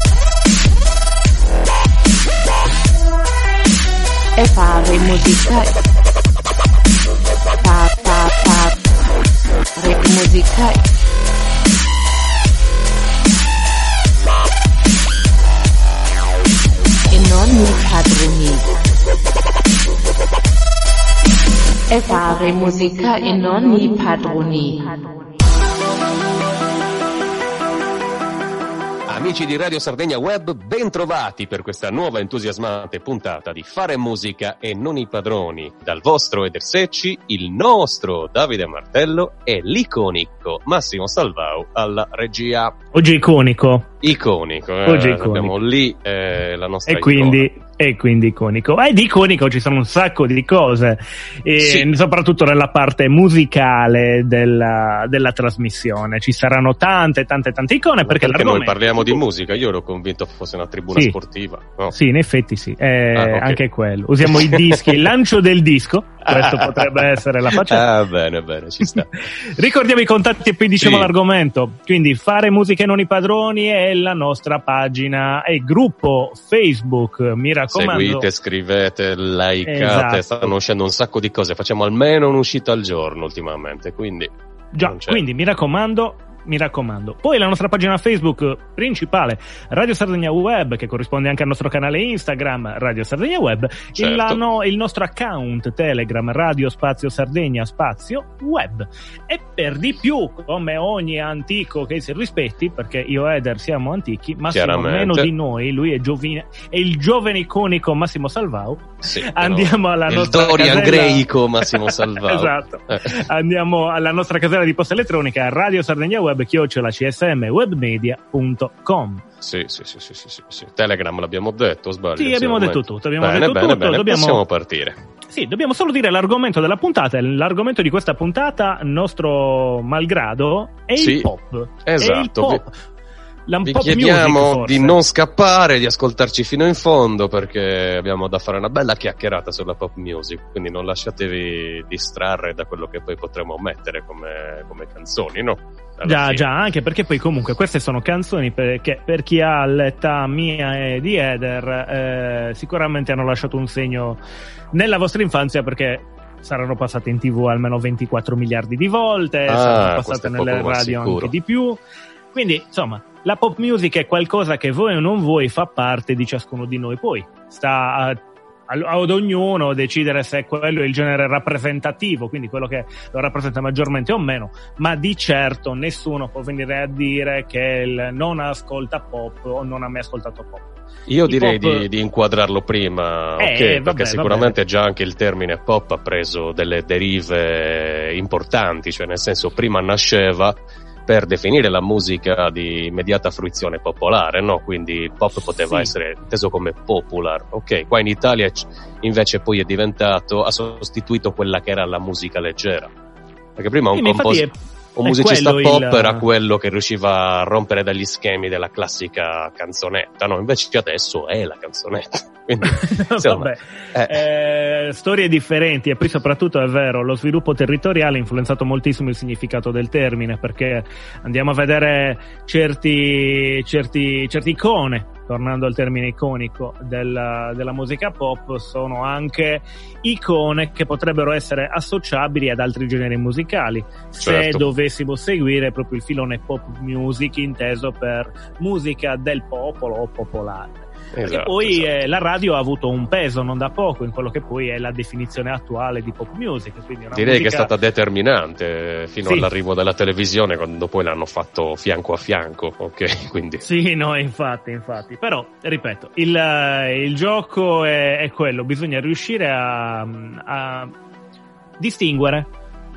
E fare musica. Pa pa pa. Re musica. E non mi padroni. E fare musica e non mi padroni. Amici di Radio Sardegna Web, ben trovati per questa nuova entusiasmante puntata di Fare Musica e non i padroni. Dal vostro Eder Secci, il nostro Davide Martello e l'iconico Massimo Salvau alla regia. Oggi iconico. Iconico, eh, Oggi iconico. abbiamo lì eh, la nostra E quindi, e quindi iconico. E di iconico ci sono un sacco di cose, Sì. soprattutto nella parte musicale della, della trasmissione. Ci saranno tante, tante, tante icone perché, perché noi parliamo di musica, io ero convinto fosse una tribuna Sì. sportiva. No. Sì, in effetti sì, eh, Ah, ok. anche quello. Usiamo i dischi, il lancio del disco, questo potrebbe essere la faccenda. Ah, bene, bene, ci sta. Ricordiamo i contatti e poi diciamo Sì. l'argomento. Quindi fare musica e non i padroni è la nostra pagina e gruppo Facebook. Mi raccomando. Seguite, scrivete, likeate, Esatto. stanno uscendo un sacco di cose, facciamo almeno un'uscita al giorno ultimamente, quindi Già, quindi mi raccomando, mi raccomando. Poi la nostra pagina Facebook principale, Radio Sardegna Web, che corrisponde anche al nostro canale Instagram, Radio Sardegna Web, Certo. no- il nostro account Telegram, Radio Spazio Sardegna Spazio Web. E per di più, come ogni antico che si rispetti, perché io e Eder siamo antichi, Massimo Chiaramente. meno di noi, lui è, giovine, è il giovane iconico Massimo Salvau. Sì, Andiamo alla nostra Dorian casella- Greico Massimo Salvao. esatto. Eh. Andiamo alla nostra casella di posta elettronica Radio Sardegna Web chiocciola csmwebmedia.com. Sì, sì, sì, sì, sì, sì, sì. Telegram l'abbiamo detto, sbaglio? Sì, abbiamo detto tutto, abbiamo bene, detto bene, tutto, bene, dobbiamo- possiamo partire. Sì, dobbiamo solo dire l'argomento della puntata. L'argomento di questa puntata, nostro malgrado, è Sì, il pop. È il esatto. pop. Vi chiediamo music, di non scappare, di ascoltarci fino in fondo perché abbiamo da fare una bella chiacchierata sulla pop music, quindi non lasciatevi distrarre da quello che poi potremo mettere come, come canzoni, no? Alla Già, fine. già, anche perché poi comunque queste sono canzoni che per chi ha l'età mia e di Eder eh, sicuramente hanno lasciato un segno nella vostra infanzia perché saranno passate in tv almeno 24 miliardi di volte, Ah, saranno passate nelle radio sicuro. anche di più. Quindi, insomma, la pop music è qualcosa che voi o non voi fa parte di ciascuno di noi. Poi sta a- al- ad ognuno decidere se quello è il genere rappresentativo, quindi quello che lo rappresenta maggiormente o meno, ma di certo nessuno può venire a dire che il non ascolta pop o non ha mai ascoltato pop. Io direi di, di inquadrarlo prima, Eh, ok? vabbè, perché sicuramente vabbè. già anche il termine pop ha preso delle derive importanti, cioè nel senso prima nasceva per definire la musica di immediata fruizione popolare, no? Quindi il pop poteva Sì. essere inteso come popular, ok? Qua in Italia invece poi è diventato, ha sostituito quella che era la musica leggera. Perché prima un compositore è- un musicista pop il- era quello che riusciva a rompere dagli schemi della classica canzonetta, no? Invece adesso è la canzonetta. Quindi, insomma, Vabbè, eh, storie differenti e poi soprattutto è vero, lo sviluppo territoriale ha influenzato moltissimo il significato del termine perché andiamo a vedere certi, certi, certe icone, tornando al termine iconico della, della musica pop, sono anche icone che potrebbero essere associabili ad altri generi musicali se Certo. dovessimo seguire proprio il filone pop music inteso per musica del popolo o popolare. Esatto, poi esatto. eh, la radio ha avuto un peso non da poco in quello che poi è la definizione attuale di pop music. Direi che è musica- stata determinante eh, fino Sì. all'arrivo della televisione quando poi l'hanno fatto fianco a fianco, ok? Quindi Sì, no, infatti, infatti. Però, ripeto, il, eh, il gioco è, è quello, bisogna riuscire a, a distinguere,